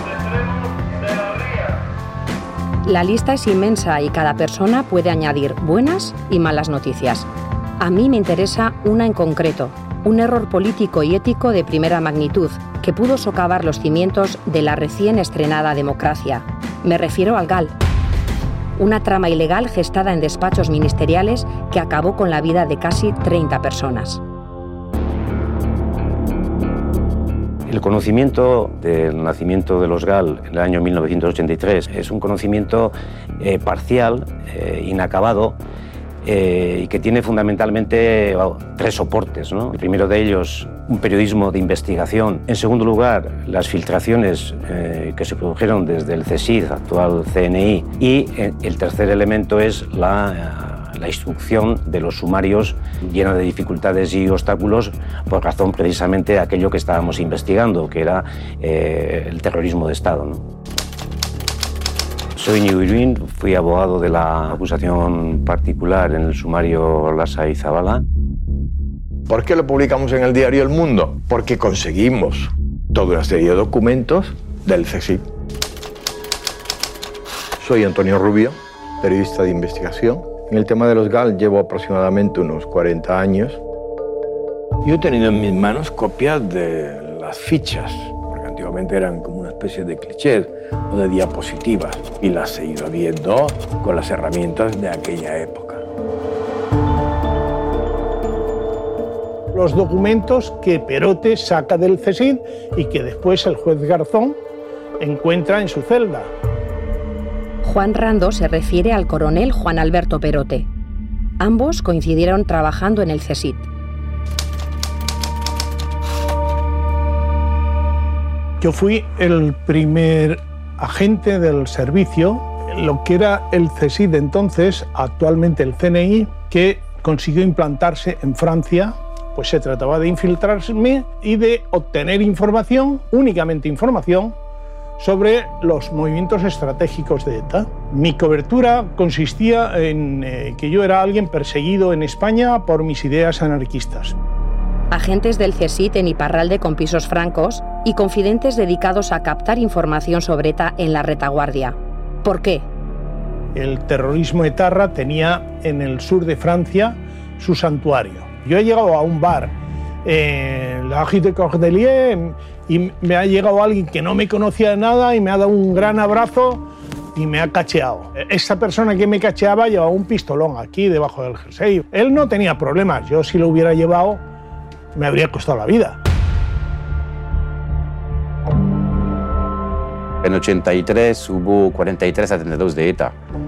La lista es inmensa y cada persona puede añadir buenas y malas noticias. A mí me interesa una en concreto, un error político y ético de primera magnitud que pudo socavar los cimientos de la recién estrenada democracia. Me refiero al GAL, una trama ilegal gestada en despachos ministeriales que acabó con la vida de casi 30 personas. El conocimiento del nacimiento de los GAL en el año 1983 es un conocimiento eh, parcial, eh, inacabado, eh, y que tiene fundamentalmente tres soportes. El primero de ellos, un periodismo de investigación. En segundo lugar, las filtraciones que se produjeron desde el CSID, actual CNI. Y el tercer elemento es la la instrucción de los sumarios llena de dificultades y obstáculos por razón precisamente de aquello que estábamos investigando, que era eh, el terrorismo de Estado. Soy Ñigo fui abogado de la acusación particular en el sumario Lasa y Zabala. ¿Por qué lo publicamos en el diario El Mundo? Porque conseguimos toda una serie de documentos del CSIC. Soy Antonio Rubio, periodista de investigación en el tema de los GAL llevo aproximadamente unos 40 años. Yo he tenido en mis manos copias de las fichas, porque antiguamente eran como una especie de clichés o de diapositivas, y las he ido viendo con las herramientas de aquella época. Los documentos que Perote saca del CESID y que después el juez Garzón encuentra en su celda. Juan Rando se refiere al coronel Juan Alberto Perote. Ambos coincidieron trabajando en el CESIT. Yo fui el primer agente del servicio, lo que era el CESID entonces, actualmente el CNI, que consiguió implantarse en Francia. Pues se trataba de infiltrarme y de obtener información, únicamente información, sobre los movimientos estratégicos de ETA. Mi cobertura consistía en eh, que yo era alguien perseguido en España por mis ideas anarquistas. Agentes del CSIT en Iparralde con pisos francos y confidentes dedicados a captar información sobre ETA en la retaguardia. ¿Por qué? El terrorismo etarra tenía en el sur de Francia su santuario. Yo he llegado a un bar en la de Cordelier y me ha llegado alguien que no me conocía de nada y me ha dado un gran abrazo y me ha cacheado. Esa persona que me cacheaba llevaba un pistolón aquí debajo del jersey. Él no tenía problemas, yo si lo hubiera llevado me habría costado la vida. En 83 hubo 43 atentados de ETA,